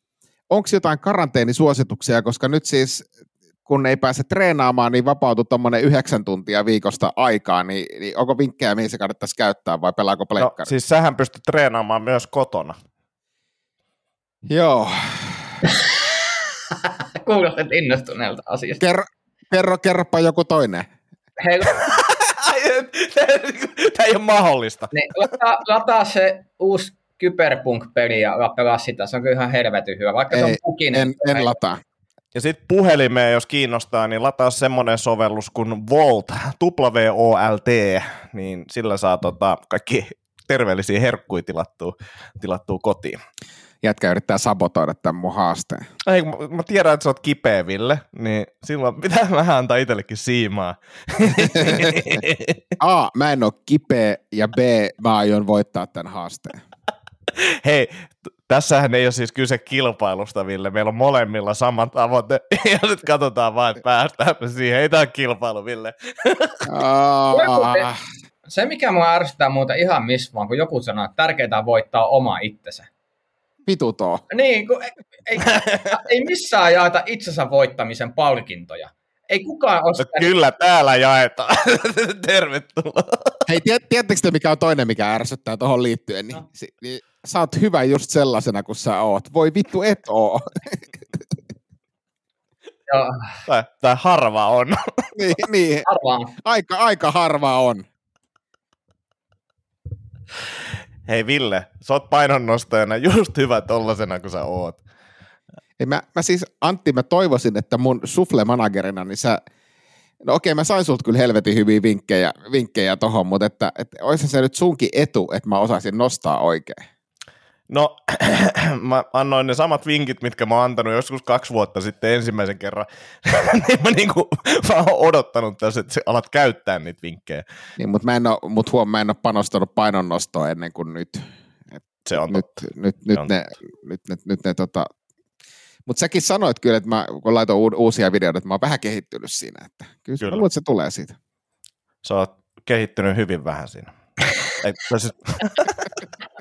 onks jotain karanteenisuosituksia, koska nyt siis kun ei pääse treenaamaan, niin vapautuu tuommoinen yhdeksän tuntia viikosta aikaa, niin, niin onko vinkkejä, mihin se kannattaisi käyttää vai pelaako No, pleikkari? siis sähän pystyt treenaamaan myös kotona. Joo. Kuulostat innostuneelta asiasta. Kerro, kerro, kerropa joku toinen. Hei, Tämä ei ole mahdollista. niin, lataa, lataa se uusi Kyberpunk-peli ja pelaa sitä. Se on kyllä ihan helvetin hyvä, vaikka se on Ei, pukinen. En, en lataa. Ja sitten puhelimeen, jos kiinnostaa, niin lataa semmoinen sovellus kuin Volt, W-O-L-T, niin sillä saa tota, kaikki terveellisiä herkkuja tilattua, tilattua kotiin. Jätkä yrittää sabotoida tämän mun haasteen. Ei, mä, mä tiedän, että sä oot kipeä, Ville, niin silloin pitää vähän antaa itsellekin siimaa. A, mä en ole kipeä ja B, mä aion voittaa tämän haasteen. Hei, tässähän ei ole siis kyse kilpailusta, Ville. Meillä on molemmilla sama tavoite. Ja nyt katsotaan vaan, että päästään me siihen. Ei tämä kilpailu, Ville. Ah, Se, mikä mua ärsyttää muuten ihan missä vaan, kun joku sanoo, että tärkeintä on voittaa oma itsensä. vitu tuo. Niin, kun ei, ei, ei missään jaeta itsensä voittamisen palkintoja. Ei kukaan ole No, kyllä täällä jaetaan. Tervetuloa. Hei, tiet- tiedättekö te, mikä on toinen, mikä ärsyttää tuohon liittyen? Niin, No. si- niin, sä oot hyvä just sellaisena kuin sä oot. Voi vittu et oo. Joo, Tai, tai harva on. niin, niin, arvaan. aika, aika harva on. Hei Ville, sä oot painonnostajana just hyvä tollasena kuin sä oot. Ei, mä, mä siis, Antti, mä toivoisin, että mun sufle-managerina, niin sä, no okei, mä sain sulta kyllä helvetin hyviä vinkkejä, vinkkejä tohon, mutta että, että olisi se nyt sunkin etu, että mä osaisin nostaa oikein. No, mä annoin ne samat vinkit, mitkä mä oon antanut joskus kaksi vuotta sitten ensimmäisen kerran. niin mä niinku vaan oon odottanut tässä, että sä alat käyttää niitä vinkkejä. Niin, mutta mä en oo, mut huom, mä en ole panostanut painonnostoon ennen kuin nyt. Se on nyt, nyt, nyt, on ne, nyt, nyt, nyt ne tota... Mutta säkin sanoit kyllä, että mä, kun laitoin uusia videoita, että mä oon vähän kehittynyt siinä. Että kyllä, kyllä. Mä luulen, että se tulee siitä. Sä oot kehittynyt hyvin vähän siinä. Ei, siis,